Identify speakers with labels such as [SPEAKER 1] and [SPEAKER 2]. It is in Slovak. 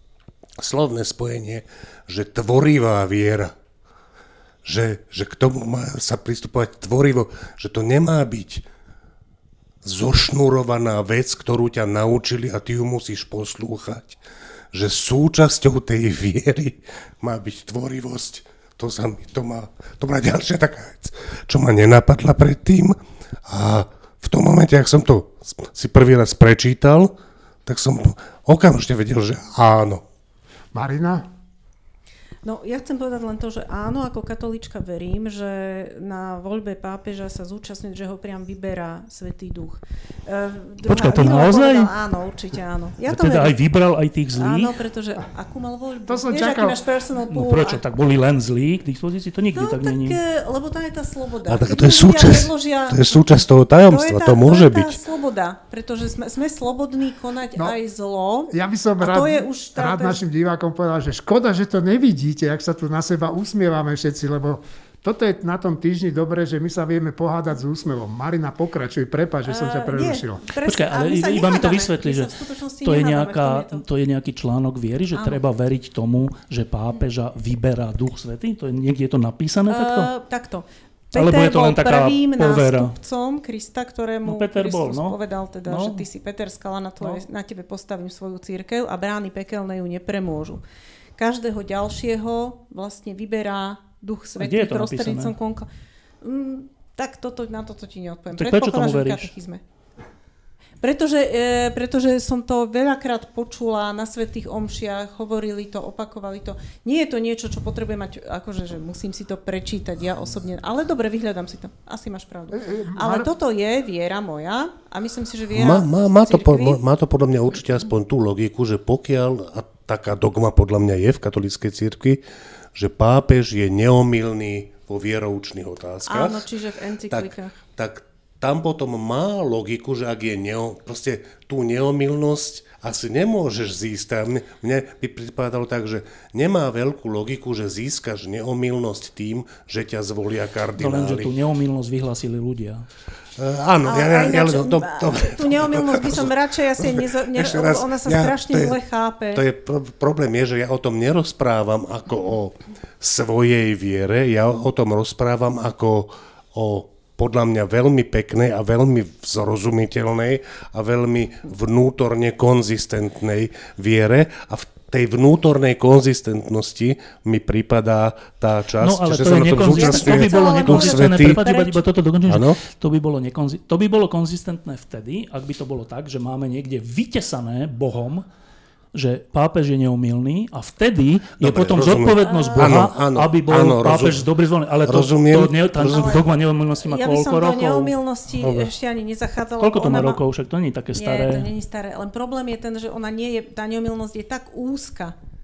[SPEAKER 1] slovné spojenie, že tvorivá viera. Že, že k tomu má sa pristupovať tvorivo, že to nemá byť zošnurovaná vec, ktorú ťa naučili a ty ju musíš poslúchať. Že súčasťou tej viery má byť tvorivosť. To, sa mi, to, má, to má ďalšia taká vec, čo ma nenapadla predtým. A v tom momente, ak som to si prvý raz prečítal, tak som okamžite vedel, že áno.
[SPEAKER 2] Marina?
[SPEAKER 3] No, ja chcem povedať len to, že áno, ako katolička verím, že na voľbe pápeža sa zúčastňuje, že ho priam vyberá Svetý Duch.
[SPEAKER 4] Uh, Počkaj, to naozaj?
[SPEAKER 3] Povedal, áno, určite áno.
[SPEAKER 4] Ja to teda verím. aj vybral aj tých zlých?
[SPEAKER 3] Áno, pretože akú mal voľbu?
[SPEAKER 2] To som Vieš, čakal.
[SPEAKER 3] personal
[SPEAKER 4] no pool? No prečo, tak boli len zlí k dispozícii? To nikdy
[SPEAKER 3] no,
[SPEAKER 4] tak, tak není.
[SPEAKER 3] Lebo tam je tá sloboda.
[SPEAKER 1] A tak to je, súčasť, predložia, to je súčasť toho tajomstva, to, tá, to môže
[SPEAKER 3] byť.
[SPEAKER 1] To je tá
[SPEAKER 3] sloboda, pretože sme, sme slobodní konať no, aj zlo.
[SPEAKER 2] Ja by som rád, je už rád našim divákom povedal, že škoda, že to nevidíte, jak sa tu na seba usmievame všetci, lebo toto je na tom týždni dobré, že my sa vieme pohádať s úsmevom. Marina, pokračuj, prepáč, že som ťa prerušil. Uh,
[SPEAKER 4] Počkaj, ale iba mi to vysvetlí, že to je, nejaká, to. to je nejaký článok viery, že Áno. treba veriť tomu, že pápeža vyberá duch svetý? To je, niekde je to napísané uh, takto?
[SPEAKER 3] Takto.
[SPEAKER 4] Peter Alebo je to len taká
[SPEAKER 3] prvým
[SPEAKER 4] povera.
[SPEAKER 3] nástupcom Krista, ktorému no, Peter Kristus bol, no. povedal teda, no. že ty si Peter Skala, na, tvoje, no. na tebe postavím svoju církev a brány pekelné ju nepremôžu každého ďalšieho vlastne vyberá Duch Svetý prostredníctvom konka. Mm, tak toto, na toto ti neodpoviem.
[SPEAKER 4] Tak prečo tomu veríš?
[SPEAKER 3] Pretože, e, pretože som to veľakrát počula na svetých omšiach, hovorili to, opakovali to. Nie je to niečo, čo potrebujem mať, akože, že musím si to prečítať ja osobne, ale dobre, vyhľadám si to. Asi máš pravdu. E, e, ale toto je viera moja a myslím si, že viera má,
[SPEAKER 1] má, má, to, po, má to podľa mňa určite aspoň tú logiku, že pokiaľ, a taká dogma podľa mňa je v katolíckej cirkvi, že pápež je neomilný vo vieroučných otázkach.
[SPEAKER 3] Áno, čiže v encyklikách.
[SPEAKER 1] Tak, tak tam potom má logiku, že ak je neo, proste tú neomilnosť asi nemôžeš získať. Mne, mne by pripadalo tak, že nemá veľkú logiku, že získaš neomilnosť tým, že ťa zvolia kardináli.
[SPEAKER 4] To len, že tú neomilnosť vyhlasili ľudia.
[SPEAKER 1] Uh, áno, ja, ja, ja, no, to, to,
[SPEAKER 3] tú neomilnosť by som radšej asi nezo, ne, raz, ona sa ja, strašne je, zle chápe.
[SPEAKER 1] To je, problém je, že ja o tom nerozprávam ako o svojej viere, ja o tom rozprávam ako o podľa mňa veľmi peknej a veľmi zrozumiteľnej a veľmi vnútorne konzistentnej viere a v tej vnútornej konzistentnosti mi pripadá tá časť,
[SPEAKER 4] No ale
[SPEAKER 1] že
[SPEAKER 4] to
[SPEAKER 1] sa
[SPEAKER 4] je
[SPEAKER 1] na tom
[SPEAKER 4] nekonzistentné. To by
[SPEAKER 1] zúčastňuje
[SPEAKER 4] bolo nekonzistentné. Iba, iba toto dokončím. To by, bolo nekonzi- to by bolo konzistentné vtedy, ak by to bolo tak, že máme niekde vytesané Bohom, že pápež je neumilný a vtedy je
[SPEAKER 1] Dobre,
[SPEAKER 4] potom
[SPEAKER 1] rozumiem.
[SPEAKER 4] zodpovednosť Boha,
[SPEAKER 1] Áno, áno,
[SPEAKER 4] aby bol
[SPEAKER 1] áno,
[SPEAKER 4] pápež
[SPEAKER 1] rozumiem.
[SPEAKER 4] dobrý zvolený. Ale to,
[SPEAKER 1] Rozumiem,
[SPEAKER 4] to nie, tá
[SPEAKER 1] rozumiem.
[SPEAKER 4] dogma neumilnosti má
[SPEAKER 3] Ja by som
[SPEAKER 4] koľko
[SPEAKER 3] do
[SPEAKER 4] rokov?
[SPEAKER 3] neomilnosti
[SPEAKER 1] Dobre.
[SPEAKER 3] ešte ani nezachádzala.
[SPEAKER 4] Koľko to má rokov? Však to nie je také staré.
[SPEAKER 3] Nie, to není staré. Len problém je ten, že ona nie je, tá neomilnosť je tak úzka.